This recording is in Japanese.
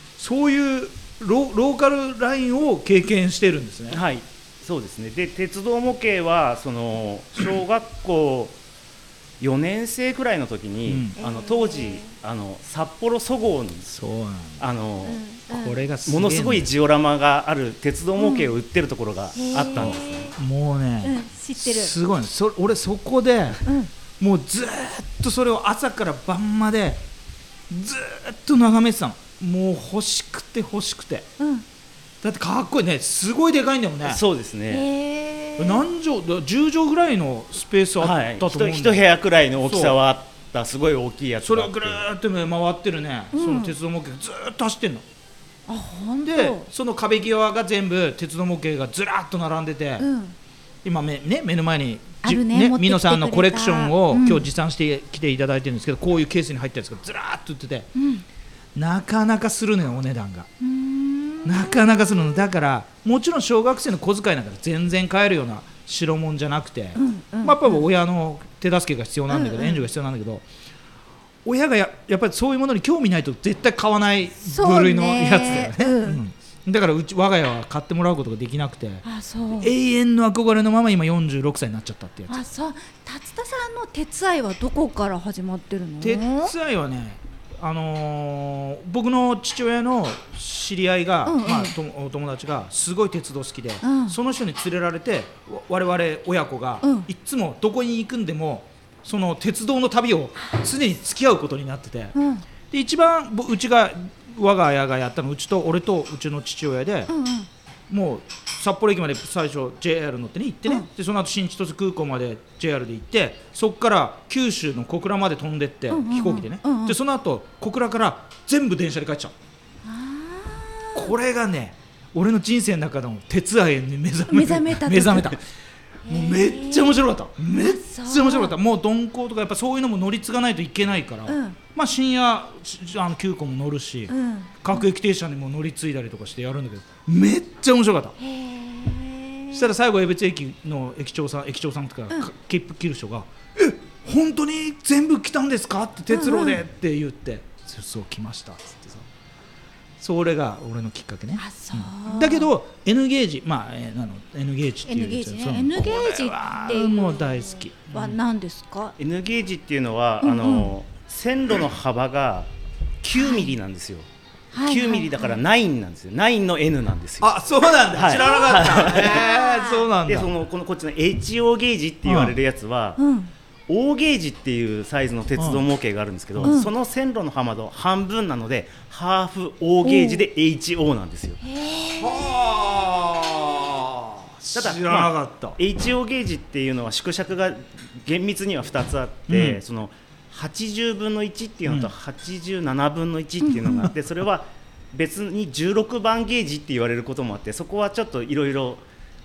そういうロローカルラインを経験してるんですね、はいそうですねで鉄道模型はその小学校4年生くらいの時に、うんあの当時あの札幌そごうにそうなんだあの、うんうんこれがすげえもんだのよすごいジオラマがある鉄道模型を売ってるところがあったんです、へもうーうね、ん知ってるすごいのそ俺そこでうんもうずーっとそれを朝から晩までずーっと眺めてたのもう欲しくて欲しくてうんだってかっこいいねすごいでかいんだもんねそうですへね、ー何畳だ10畳ぐらいのスペースあはっい、たと思うんだよ、一一部屋くらいの大きさはあったすごい大きいやつそれがをあってぐるーっとね回ってるね、うんその鉄道模型がずーっと走ってんのあ本当でその壁際が全部鉄道模型がずらーっと並んでて、うん今目,、ね、目の前にあるね持っ美てきてくれた濃さんのコレクションをうん今日持参してきていただいてるんですけど、こういうケースに入ったやつがずらーっと売っててうんなかなかするのよお値段が、うーんなかなかするのだからもちろん小学生の小遣いなんかで全然買えるような代物じゃなくて、うんうんまあ、やっぱ親の手助けが必要なんだけど、うんうん援助が必要なんだけど親がややっぱりそういうものに興味ないと絶対買わないそうね部類のやつだよねうんうんだからうち我が家は買ってもらうことができなくてあそう永遠の憧れのまま今46歳になっちゃったってやつあそう達田さんの鉄愛はどこから始まってるの鉄愛はね、あのー僕の父親の知り合いが、うんうんまあ、とお友達がすごい鉄道好きで、うんその人に連れられてわ我々親子が、うんいっつもどこに行くんでもその鉄道の旅を常に付き合うことになってて、うんうんで一番ぼうちが我が家がやったのうちと俺とうちの父親で、うんもう札幌駅まで最初 JR 乗ってね行ってね、うんでその後新千歳空港まで JR で行ってそこから九州の小倉まで飛んでって、うんうんうん飛行機でね、うんうんでその後小倉から全部電車で帰っちゃうあこれがね俺の人生の中の鉄愛に目覚め目覚めた目覚めたもーうめっちゃ面白かっためっちゃ面白かっそたもう鈍行とかやっぱそういうのも乗り継がないといけないから、うんまあ深夜しあの急行も乗るし、うん各駅停車にも乗り継いだりとかしてやるんだけどめっちゃ面白かったへえしたら最後江別駅の駅長さん駅長さんとか、うん切符切る人が「え本当に全部来たんですか?」って「鉄路で」うんうんって言って「そうそう来ました」っつってさそれが俺のきっかけねあそう、だけど N ゲージまあ、えー、あの N ゲージっていう N ゲージねそう N ゲージこれはっていうもう大好きは何ですか N ゲージっていうのは、うんうんあの線路の幅が9ミリなんですよ、はいはい9ミリだから9なんですよ9の N なんですよあそうなんだ、はい知らなかったえー、そうなんでだそのこのこっちの HO ゲージって言われるやつは、うん、 O ゲージっていうサイズの鉄道模型があるんですけど、うんその線路の幅の半分なのでハーフ O ゲージで HO なんですよへえはただ知らなかった、 HO ゲージっていうのは縮尺が厳密には2つあって、うんその80分の1っていうのとうん87分の1っていうのがあって、それは別に16番ゲージって言われることもあってそこはちょっといろいろ